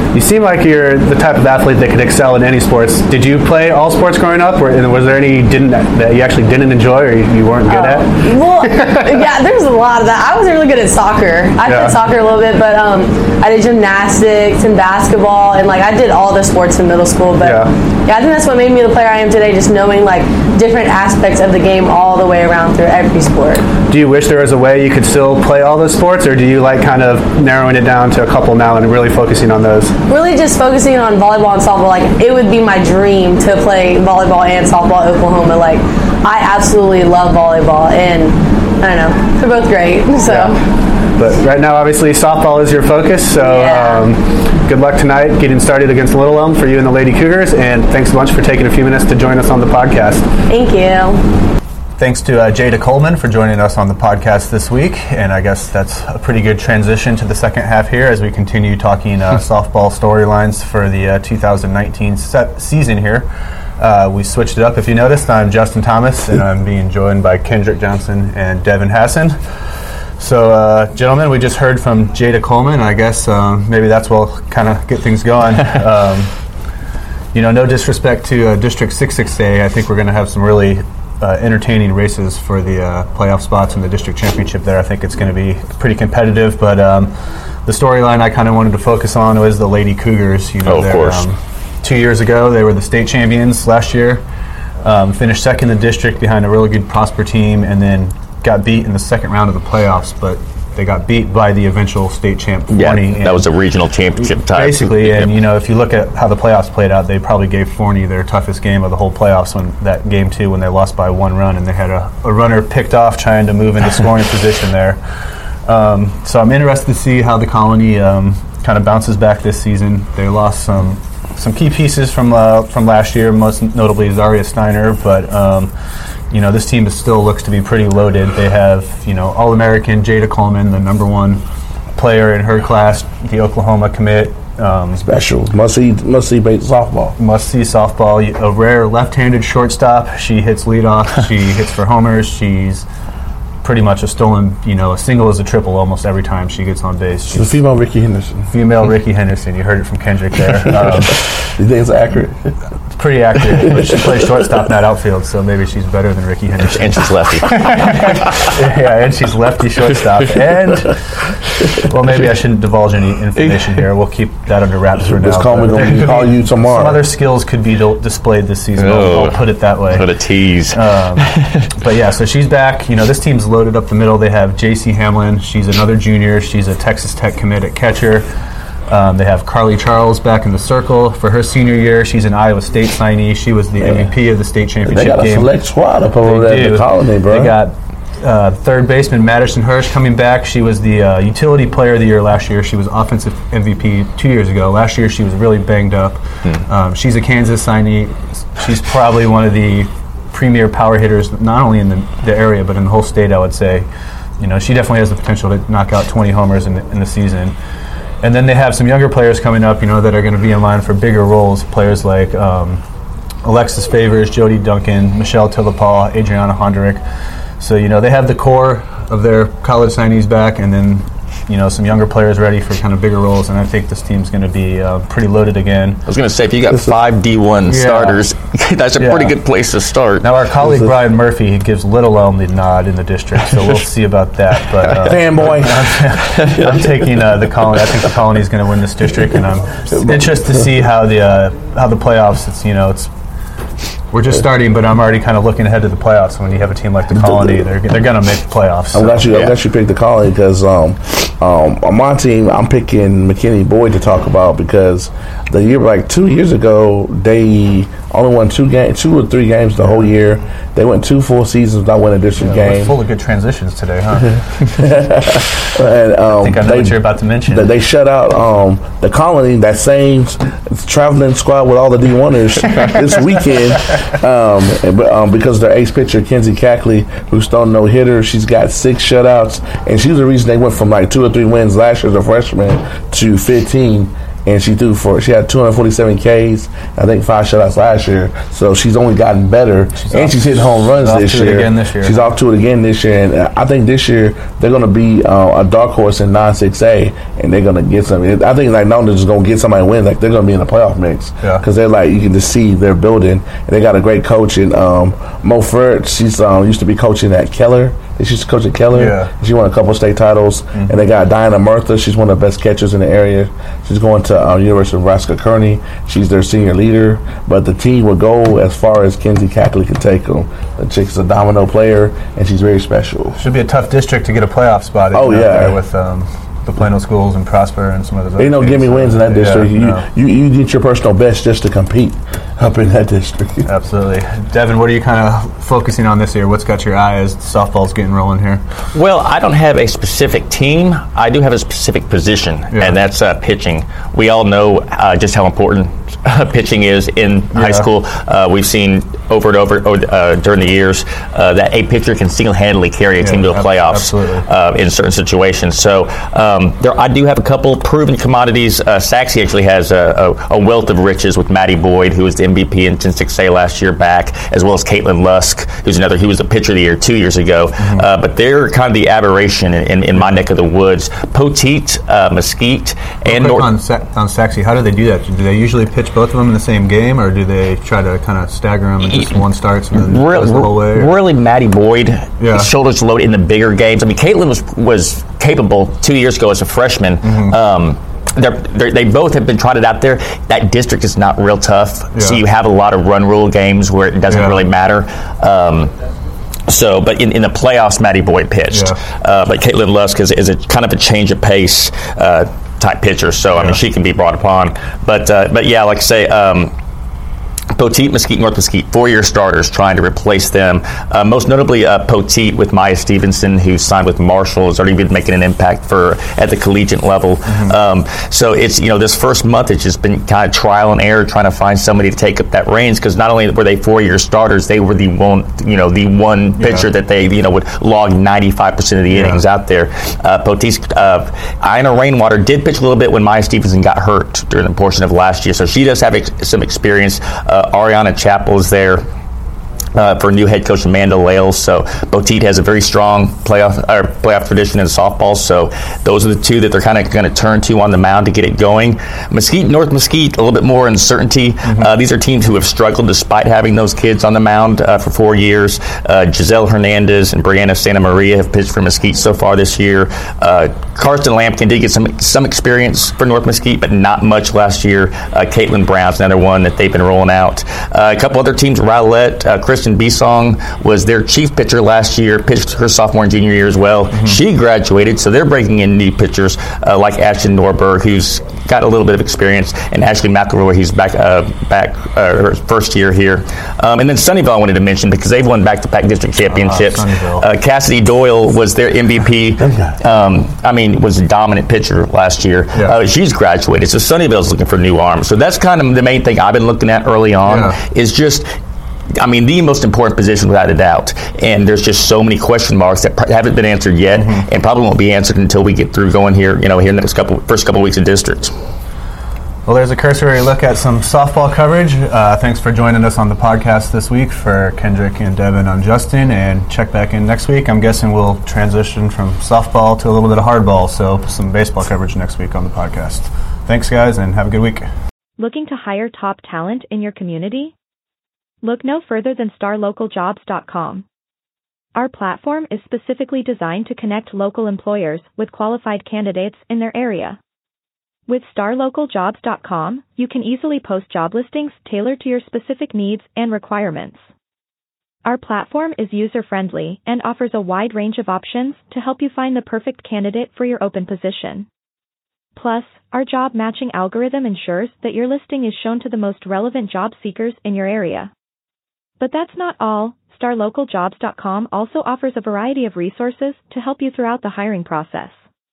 You seem like you're the type of athlete that could excel in any sports. Did you play all sports growing up, or and was there any you didn't that you actually didn't enjoy or you, you weren't good at? Well, yeah, there's a lot of that. I was really good at soccer. I Yeah. played soccer a little bit, but um, I did gymnastics and basketball, and like I did all the sports in middle school. But Yeah. yeah, I think that's what made me the player I am today. Just knowing like different aspects of the game all the way around through every sport. Do you wish there was a way you could still play all those sports, or do you like kind of narrowing it down to a couple now and really focusing on those? Really, just focusing on volleyball and softball. Like it would be my dream to play volleyball and softball at Oklahoma. Like I absolutely love volleyball, and I don't know, they're both great. So. But right now, obviously, softball is your focus. So Yeah. um, good luck tonight getting started against Little Elm for you and the Lady Cougars. And thanks a bunch for taking a few minutes to join us on the podcast. Thank you. Thanks to uh, Jada Coleman for joining us on the podcast this week. And I guess that's a pretty good transition to the second half here as we continue talking uh, softball storylines for the uh, 2019 set season here. Uh, we switched it up. If you noticed, I'm Justin Thomas, and I'm being joined by Kendrick Johnson and Devin Hassan. So, uh, gentlemen, we just heard from Jada Coleman. I guess um, maybe that's what will kind of get things going. um, you know, no disrespect to uh, District 66A. I think we're going to have some really uh, entertaining races for the uh, playoff spots in the district championship there. I think it's going to be pretty competitive, but um, the storyline I kind of wanted to focus on was the Lady Cougars. You know, Oh, of course. Um, two years ago, they were the state champions last year. Um, finished second in the district behind a really good Prosper team, and then got beat in the second round of the playoffs. But they got beat by the eventual state champ. Yeah, that was a regional championship tie. basically. And Yep. you know, if you look at how the playoffs played out, they probably gave Forney their toughest game of the whole playoffs when that game two when they lost by one run and they had a, a runner picked off trying to move into scoring position there. Um, so I'm interested to see how the colony um, kind of bounces back this season. They lost some some key pieces from uh, from last year, most notably Zaria Steiner, but. Um, you know, this team is still looks to be pretty loaded. They have, you know, All American Jada Coleman, the number one player in her class, the Oklahoma commit. Um, Special. Must see, must see softball. must see softball. A rare left-handed shortstop. She hits leadoff. she hits for homers. She's pretty much a stolen. You know, a single is a triple almost every time she gets on base. The She's female Rickey Henderson. female Rickey Henderson. You heard it from Kendrick there. Um, You think it's accurate? it's pretty accurate. But she plays shortstop, not outfield, so maybe she's better than Rickey Henderson. and she's lefty. yeah, and she's lefty shortstop. And well, maybe I shouldn't divulge any information here. We'll keep that under wraps for now. Just call me, But there gonna could call you tomorrow. Some other skills could be do- displayed this season. I'll, Oh. I'll put it that way. Put a tease. Um, but yeah, so she's back. You know, this team's loaded up the middle. They have J.C. Hamlin. She's another junior. She's a Texas Tech commit at catcher. Um, they have Carly Charles back in the circle for her senior year. She's an Iowa State signee. She was the MVP of the state championship game. They got a game. select squad up over there They the colony, bro. They got uh, third baseman Madison Hirsch coming back. She was the uh, utility player of the year last year. She was offensive MVP two years ago. Last year she was really banged up. Hmm. Um, she's a Kansas signee. She's probably one of the premier power hitters, not only in the, the area but in the whole state. I would say. You know, she definitely has the potential to knock out 20 homers in the, in the season. And then they have some younger players coming up, you know, that are going to be in line for bigger roles. Players like um, Alexis Favors, Jody Duncan, Michelle Tillapal, Adriana Hondrick. So, you know, they have the core of their college signees back and then, you know, some younger players ready for kind of bigger roles. And I think this team's going to be uh, pretty loaded again. I was going to say, if you got five D1 Yeah. starters, that's a Yeah. pretty good place to start. Now, our colleague Brian Murphy he gives Little Elm the nod in the district, so we'll see about that. But uh, Fanboy. I'm taking uh, the colony. I think the colony is going to win this district, and I'm interested to see how the uh, how the playoffs. It's you know it's we're just starting, but I'm already kind of looking ahead to the playoffs. When you have a team like the colony, they're they're going to make the playoffs. I'm so. glad you. I'm Yeah. glad you picked the colony because um, um, on my team, I'm picking McKinney Boyd to talk about because the year like two years ago, they only won two games, two or three games the whole year. They went two full seasons without winning a district We're game. full of good transitions today, huh? And, um, I think I know they, what you're about to mention. They, they shut out um, the colony, that same traveling squad with all the D1ers this weekend um, but, um, because their ace pitcher, Kenzie Cackley, who's thrown no hitter, she's got six shutouts. And she's the reason they went from like two or three wins last year as a freshman to 15. And she threw for she had 247 Ks, I think five shutouts last year. So she's only gotten better, and off- she's hitting home runs she's off this to it year. again this year. She's off to it again this year, and uh, I think this year they're going to be uh, a dark horse in nine six A, and they're going to get some. I think like not only just going to get somebody wins, like they're going to be in the playoff mix. Yeah. because they're like you can just see they're building, and they got a great coach in um, Mo Furt. She's um, used to be coaching at Keller. She used to coach at Keller. Yeah. She won a couple state titles, and they got Diana Murtha. She's one of the best catchers in the area. She's going to uh, University of Nebraska Kearney. She's their senior leader, but the team will go as far as Kenzie Cackley can take them. The chick's a domino player, and she's very special. Should be a tough district to get a playoff spot. Oh, out yeah. there with um, the Plano schools and Prosper and some of those. Ain't no other gimme wins in that Yeah, district. You, no. you you get your personal best just to compete up in that district. Absolutely. Devin, what are you kind of focusing on this year? What's got your eye as softball's getting rolling here? Well, I don't have a specific team. I do have a specific position, Yeah. and that's uh, pitching. We all know uh, just how important pitching is in high school. Uh, we've seen over and over uh, during the years uh, that a pitcher can single-handedly carry a team to the ab- playoffs absolutely. uh, in certain situations. So um, there, I do have a couple proven commodities. Uh, actually has a, a, a wealth of riches with Maddie Boyd, who was the MVP in 10-6A last year back, as well as Caitlin Lusk, who's another. He was the pitcher of the year two years ago. Mm-hmm. Uh, but they're kind of the aberration in, in, in my neck of the woods. Poteet, uh, Mesquite, and on, Sa- on how do they do that? Do they usually pitch both of them in the same game, or do they try to kind of stagger them and just one starts and then Really, the whole way? or- really, Maddie Boyd, Yeah. shoulders loaded in the bigger games. I mean, Caitlin was was capable two years ago as a freshman. Mm-hmm. Um, they're, they're, they both have been trotted out there. That district is not real tough, so you have a lot of run rule games where it doesn't Yeah. really matter. Um, so, but in, in the playoffs, Maddie Boyd pitched. Yeah. Uh, but Caitlin Lusk is, is a kind of a change of pace uh, type pitcher, so I mean she can be brought upon. But uh, but yeah, like I say. Um, Poteet, Mesquite, North Mesquite, four-year starters trying to replace them. Uh, most notably, uh, Poteet with Maya Stevenson, who signed with Marshall, has already been making an impact for at the collegiate level. Um, so it's you know this first month it's just been kind of trial and error trying to find somebody to take up that reins because not only were they four-year starters, they were the one you know the one pitcher that they you know would log 95% of the innings out there. Uh, Poteet's uh, Ina Rainwater did pitch a little bit when Maya Stevenson got hurt during the portion of last year, so she does have ex- some experience. Uh, Uh, Ariana Chappell is there. Uh, for new head coach Amanda Lales, so Poteet has a very strong playoff or playoff tradition in softball. So those are the two that they're kind of going to turn to on the mound to get it going. Mesquite, North Mesquite, a little bit more uncertainty. Uh, these are teams who have struggled despite having those kids on the mound uh, for four years. Uh, Giselle Hernandez and Brianna Santa Maria have pitched for Mesquite so far this year. Uh, Karsten Lampkin did get some some experience for North Mesquite, but not much last year. Uh, Caitlin Brown's another one that they've been rolling out. Uh, a couple other teams, Rowlett, uh, Kristen Bisong was their chief pitcher last year, pitched her sophomore and junior year as well. She graduated, so they're breaking in new pitchers uh, like Ashton Norberg, who's got a little bit of experience, and Ashley McElroy, who's back uh, back uh, her first year here. Um, and then Sunnyvale I wanted to mention because they've won back-to-back district championships. Sunnyvale. Uh, Cassidy Doyle was their MVP. Um, I mean, was a dominant pitcher last year. Yeah. Uh, she's graduated, so Sunnyvale's looking for new arms. So that's kind of the main thing I've been looking at early on Yeah. is just. I mean, the most important position without a doubt, and there's just so many question marks that pr- haven't been answered yet, Mm-hmm. and probably won't be answered until we get through going here. You know, here in the next couple, first couple weeks of districts. Well, there's a cursory look at some softball coverage. Uh, thanks for joining us on the podcast this week for Kendrick and Devin on Justin, and check back in next week. I'm guessing we'll transition from softball to a little bit of hardball, so some baseball coverage next week on the podcast. Thanks, guys, and have a good week. Looking to hire top talent in your community? Look no further than starlocaljobs.com. Our platform is specifically designed to connect local employers with qualified candidates in their area. With starlocaljobs.com, you can easily post job listings tailored to your specific needs and requirements. Our platform is user friendly and offers a wide range of options to help you find the perfect candidate for your open position. Plus, our job matching algorithm ensures that your listing is shown to the most relevant job seekers in your area. But that's not all. StarLocalJobs.com also offers a variety of resources to help you throughout the hiring process.